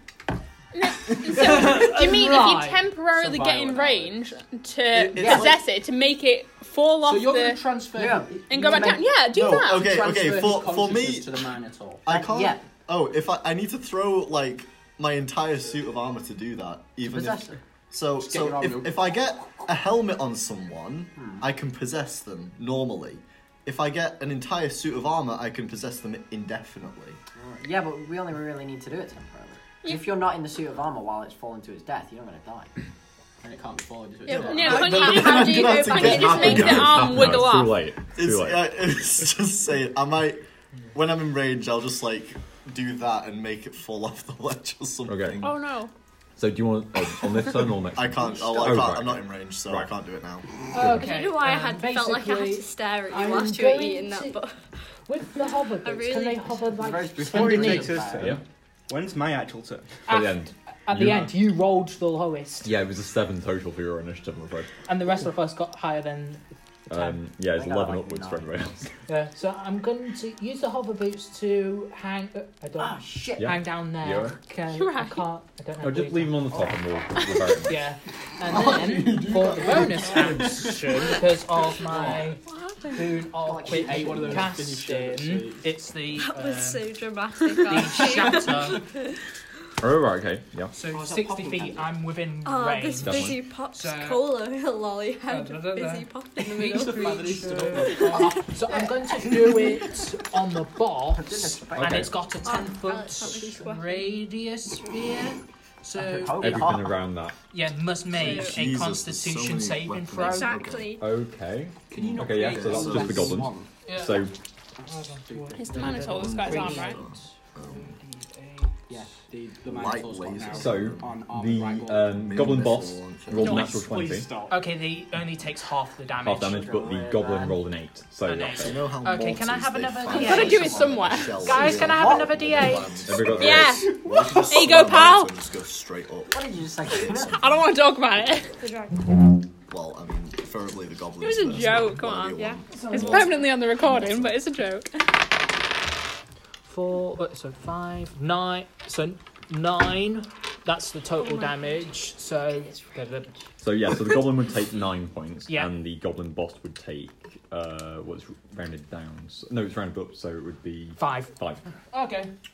Do you mean if Right. you temporarily get in Survival range to it's possess it, to make it fall off So you're going the to transfer. Yeah. you're and go gonna back make- down? Yeah, do No, that. okay. transfer his for- for me- consciousness to the Minotaur. I Like, can't. yeah. Oh, if I I need to throw like my entire suit of armor to do that, even Possess if. it. So, get your so arm Hmm. if, open. if I get a helmet on someone, I can possess them normally. If I get an entire suit of armor, I can possess them indefinitely. Yeah, but we only really need to do it temporarily. 'Cause If you're not in the suit of armor while it's falling to its death, you're not going to die. And it can't be followed. is it? Yeah, So- no, but- can't but- you- but how I'm do you gonna have go to back? get You just half make of the it. arm with wiggle It's too off. late. It's It's, too late. uh, it's just say I might when I'm in range, I'll just like do that and make it fall off the ledge or something. Okay. Oh no. So do you want oh, on this turn or next? I turn? can't. I'll, I Oh, can't right. I'm not in range, so I Right. can't do it now. Okay. I don't know why I um, had felt like I had basically, to stare at you I'm whilst you were going eating that, to- but With the hover bits, really- can they hover Very like Before he Underneath. takes his uh, turn, Yeah. when's my actual turn? At Ah. the end. at the You- end? You rolled the lowest, Yeah, it was a seven total for your initiative, I'm afraid. and the rest of us got higher than. the ten. Um, yeah, it's I got eleven like upwards for nine. everybody else. Yeah, so I'm going to use the hover boots to hang. uh, I don't Ah, shit. Yeah. hang down there. You're right. Okay, You're I right. can't. I don't know. No, just leave him on the top and we'll, we'll bury him. Yeah, Oh, and then for the bonus action, because of my Oh. boon of Like she quick ate one of those finished casting, shirts. it's the that um, was so dramatic. the actually. shatter. Oh, right, okay, yeah. So Oh, is that sixty popcorn feet, candy? I'm within Oh, range. this Definitely. busy pops So- cola lolly had da, da, da. busy pop in the middle. So I'm going to do it on the boss, Okay. and Oh, it's got a ten Alex, help me be foot squatting. radius sphere. So Oh, Everything yeah. around that. yeah, must make Jesus, a there's so Constitution many saving weapons. throw. Exactly. Okay. Can you not Okay, yeah, create so that's a just the swan? goblins. Yeah. So It's the Minotaur that's got his arm, right? Yeah, the, the Minotaur's Light got now. lasers. So, on armor the right uh, wall. um, goblin boss rolled a natural twenty, stop. Okay, they only takes half the damage. half damage, but the goblin rolled an eight. So An that's eight. You it. know how Okay, can I mortars have they another find D8? Gotta do it on somewhere. shelves Guys, and can I shit? have another D8? Everybody got their Yeah. eights. Well, you can just There sit you go, on that pal. and Just go straight up. What did you just say? I don't want to talk about it. Well, I mean, preferably the goblins. It was a first, but joke, come whatever on, you yeah. want. It's permanently on the recording, but it's a joke. Four, uh, so five, nine, so nine. That's the total damage. So the- the- So yeah, so the goblin would take nine points, Yeah. and the goblin boss would take uh, what's rounded down. So, no, it's rounded up, so it would be five. five. Okay.